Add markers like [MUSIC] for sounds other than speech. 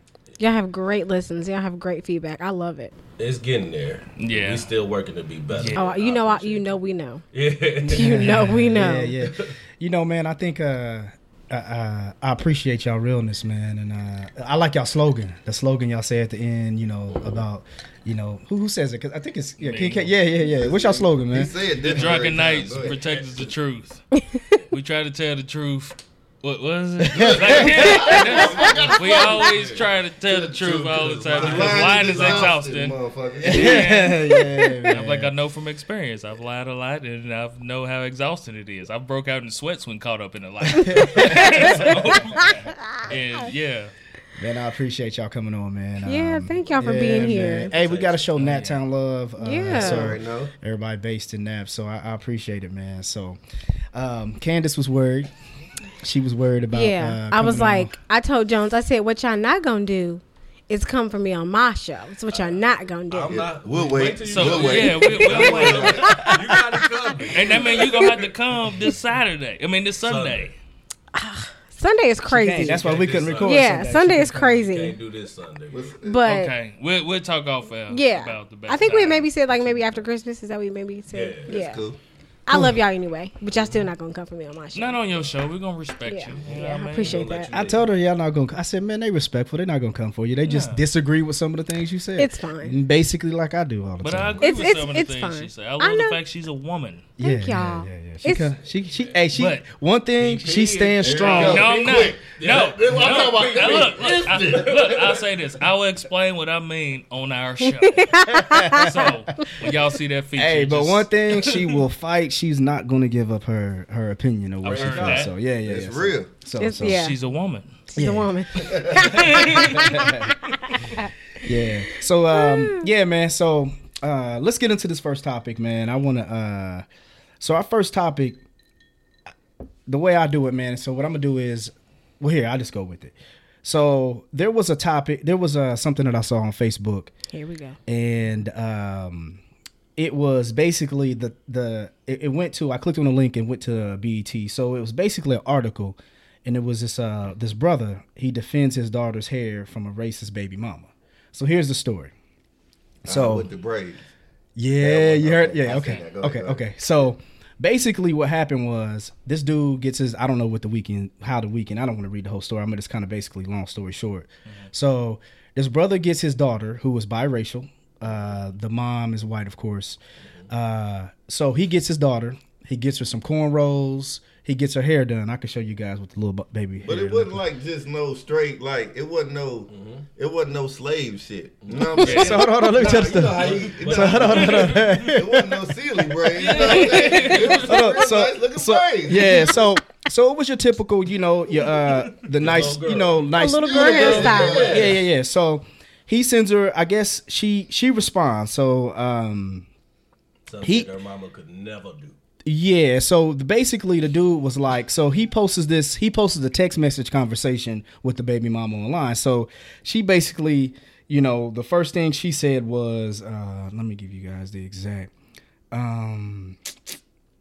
Y'all have great listens. Y'all have great feedback. I love it. It's getting there. Yeah. We still working to be better. Yeah. Oh, you know, I, you know, we know. [LAUGHS] Yeah. You know, we know. [LAUGHS] Yeah, yeah. you know, man, I think uh, I, I, I appreciate y'all realness, man, and uh, I like y'all slogan. The slogan y'all say at the end, you know, about you know who, who says it? Cause I think it's yeah, King K. Yeah, yeah, yeah. What's y'all slogan, He man? said The this Drunken every time, Knights go ahead. protects [LAUGHS] the truth. we try to tell the truth. What was [LAUGHS] it? Like, we always try to tell the truth all the time because lying is exhausting. [LAUGHS] motherfucker. [LAUGHS] yeah, yeah. I'm man. like I know from experience. I've lied a lot, and I know how exhausting it is. I broke out in sweats when caught up in [LAUGHS] a lie. So, and yeah, Man, I appreciate y'all coming on, man. Um, Yeah, thank y'all for being here. Hey, we got to show Nat Town love. Uh, Yeah. so Alright, Oh, no. everybody based in Nap, so I, I appreciate it, man. So, um, Candace was worried. She was worried about. Yeah. uh, I was coming on. like, I told Jones, I said, what y'all not going to do is come for me on my show. It's what y'all not going to do. I'm not. We'll wait. till you so get [LAUGHS] there. yeah, we, we, I'm like, you gotta come. and that mean you gonna have to come this Saturday. I mean this Sunday. Sunday. Sunday is crazy. Dang, that's why we couldn't record. yeah, Sunday. Sunday is Can't crazy. do this Sunday. But Okay, we'll we'll talk off air. yeah, about the best I think we time. maybe said like maybe after Christmas. Is that we maybe said? Yeah, Yeah. that's Cool. I love y'all anyway, but y'all still not going to come for me on my show. not on your show. We're gonna respect Yeah, you. yeah, You know I what I mean? appreciate Let that. you I live. told her y'all not gonna. I said, man, they respectful. They're not gonna come for you. They just Nah. disagree with some of the things you said. It's fine. Basically, like I do all the But I time. agree It's- with it's- some of the it's things fine. she said. I love I know. the fact she's a woman. yeah, Thank yeah, y'all. yeah, yeah. She, It's- come, she, she, hey, she. But- one thing, she stands No, strong. I'm not. quick. No, Yeah, I'm no. talking about- Now, look, look, I, look. I'll say this. I will explain what I mean on [LAUGHS] our show. so when y'all see that feature, Hey, but just- one [LAUGHS] thing, she will fight. She's not going to give up her her opinion or what I've she heard feels. that. So yeah, yeah, It's yeah. So- real. So, It's- so- yeah. she's a woman. She's Yeah. a woman. yeah. So um, yeah, man. So uh, let's get into this first topic, man. I want to. Uh, so our first topic, the way I do it, man. So what I'm gonna do is, well, here I just go with it. So there was a topic. There was uh, something that I saw on Facebook Here we go. and um, it was basically the the it, it went to I clicked on the link and went to BET. So it was basically an article, and it was this uh this brother he defends his daughter's hair from a racist baby mama. So here's the story. So So with the braids. yeah, one, you okay. heard. I Yeah, seen okay, that. Go okay, ahead, go ahead. okay. So basically, what happened was this dude gets his. I don't know what the weekend, how the weekend. I don't want to read the whole story. I'm gonna just kind of basically long story short. Mm-hmm. So this brother gets his daughter, who was biracial. Uh, the mom is white, of course. Mm-hmm. Uh, so he gets his daughter. He gets her some cornrows. He gets her hair done. I can show you guys with the little bu- baby. But hair it wasn't like just no straight like it wasn't no Mm-hmm. it wasn't no slave shit. You know what I'm saying? So hold on, hold on, let me tell the You know how story. you- you know how- It wasn't no silly braids. You know what I'm [LAUGHS] saying? It was some Hold real up, so, nice looking so- braids. yeah, so so it was your typical, you know, your uh the nice, girl. you know, nice little girl hairstyle. Yeah, yeah, yeah, yeah. So he sends her. I guess she she responds. So um Something He- her mama could never do. yeah, so the- basically the dude was like, so he posts this, he posted a text message conversation with the baby mama online. So she basically, you know, the first thing she said was, uh, let me give you guys the exact. Um,